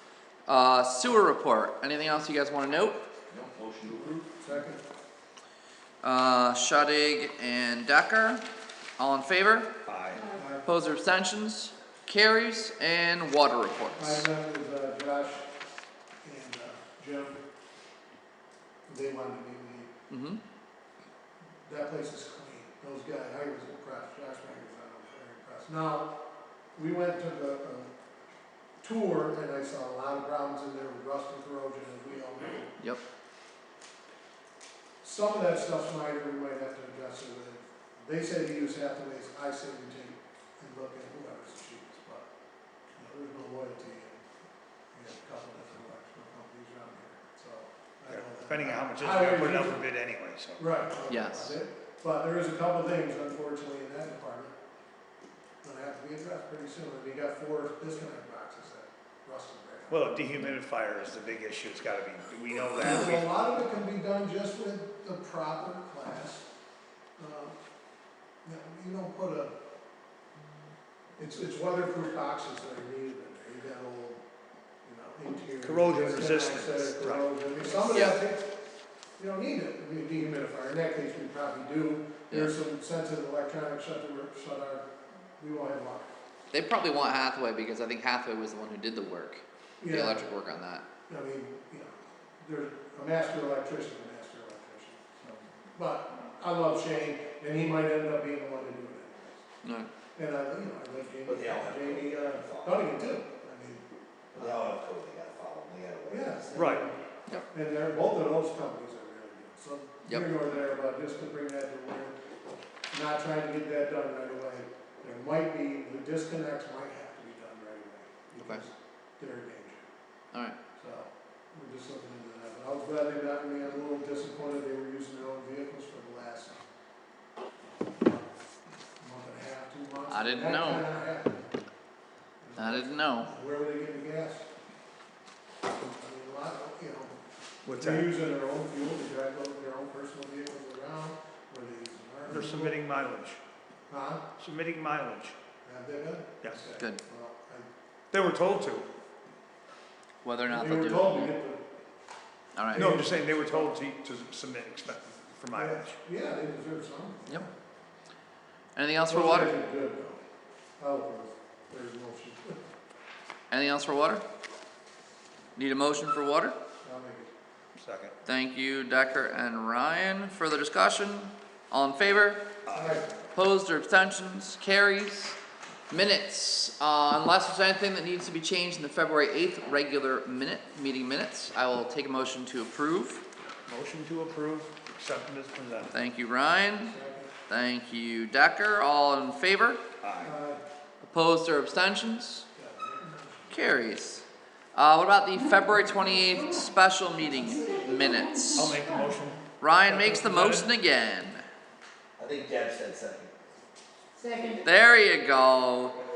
Uh, Sewer report, anything else you guys want to note? Second. Uh, Shudig and Decker, all in favor? Aye. Opposed or abstentions? Carries and water My reports. name is uh, Josh and uh, Jim. They wanted to meet me. Mm-hmm, That place is clean. Those guys, I was impressed. Josh Maggie's, I was very impressed. Now, we went to the, uh, tour and I saw a lot of problems in there with rust and corrosion as we all know. yep, Some of that stuff's minor, we might have to address it with, they say to use Hathaway's, I say we take and look at whoever's the cheapest, but, you know, there's no loyalty in, we have a couple different electrical companies around here, so. I don't know. Depending on how much it is, I we're putting always out use for bid anyway, so. it. Right. okay, Yes. that's it. But there is a couple things unfortunately in that department that have to be addressed pretty soon, and we got four disconnect boxes that rusted right now. Well, dehumidifier is the big issue, it's gotta be, we know that, A we, lot of it can be done just with the proper class. Um, no, You don't put a, it's, it's weatherproof boxes that are needed, in there. you got old, you know, interior. Corrosion disconnects that are resistance, right. Corrosion, I mean, some of Yeah. that takes, you don't need it, I mean, dehumidifier, in that case, we probably do. There's some sensitive electronics shut the, work- shut our, we won't have one. they probably want Hathaway because I think Hathaway was the one who did the work, the Yeah. electric work on that. I mean, you know, there's a master electrician, a master electrician, so. But I love Shane, and he might end up being the one to do it. No, And I, you know, I like Jamie, But they all have- Jamie, uh, Dunnigan too, I mean, They all have code they gotta follow, they gotta Oh, work. yeah. Right. Yep. And they're, both of those companies are really good, so Yep. here nor there, but just to bring that to where, not trying to get that done right away. There might be, the disconnects might have to be done right Okay. away. because They're in danger. alright, So, we're just looking into that, but I was glad they got me, I'm a little disappointed they were using their own vehicles for the last month and a half, two months. I didn't That know. kinda happened. I didn't know. Where were they getting the gas? I mean, a lot, of, you know, what's they're that? using their own fuel, they drive their- their own personal vehicles around, were they using our? They're submitting mileage, Huh? submitting mileage, Have they been? yes. Okay. Good. Well, I- They were told to, whether or not They they'll do were it. told to get the Alright, no, I'm just saying, they were told to, to submit expense for mileage. Yeah, they deserve some. Yep. anything else for water? Those guys are good, though. I love those. There's a motion. Anything else for water? Need a motion for water? I'll make it. Second. Thank you, Decker and Ryan. Further discussion? All in favor? Uh, Opposed or abstentions? Carries. Minutes, uh, unless there's anything that needs to be changed in the February eighth regular minute, meeting minutes, I will take a motion to approve. Motion to approve, accept as presented. Thank you, Ryan. Thank you, Decker. All in favor? Aye. Opposed or abstentions? Carries. Uh, what about the February twenty-eighth special meeting minutes? I'll make the motion. Ryan makes the motion again. I think Deb said second. Second. There you go.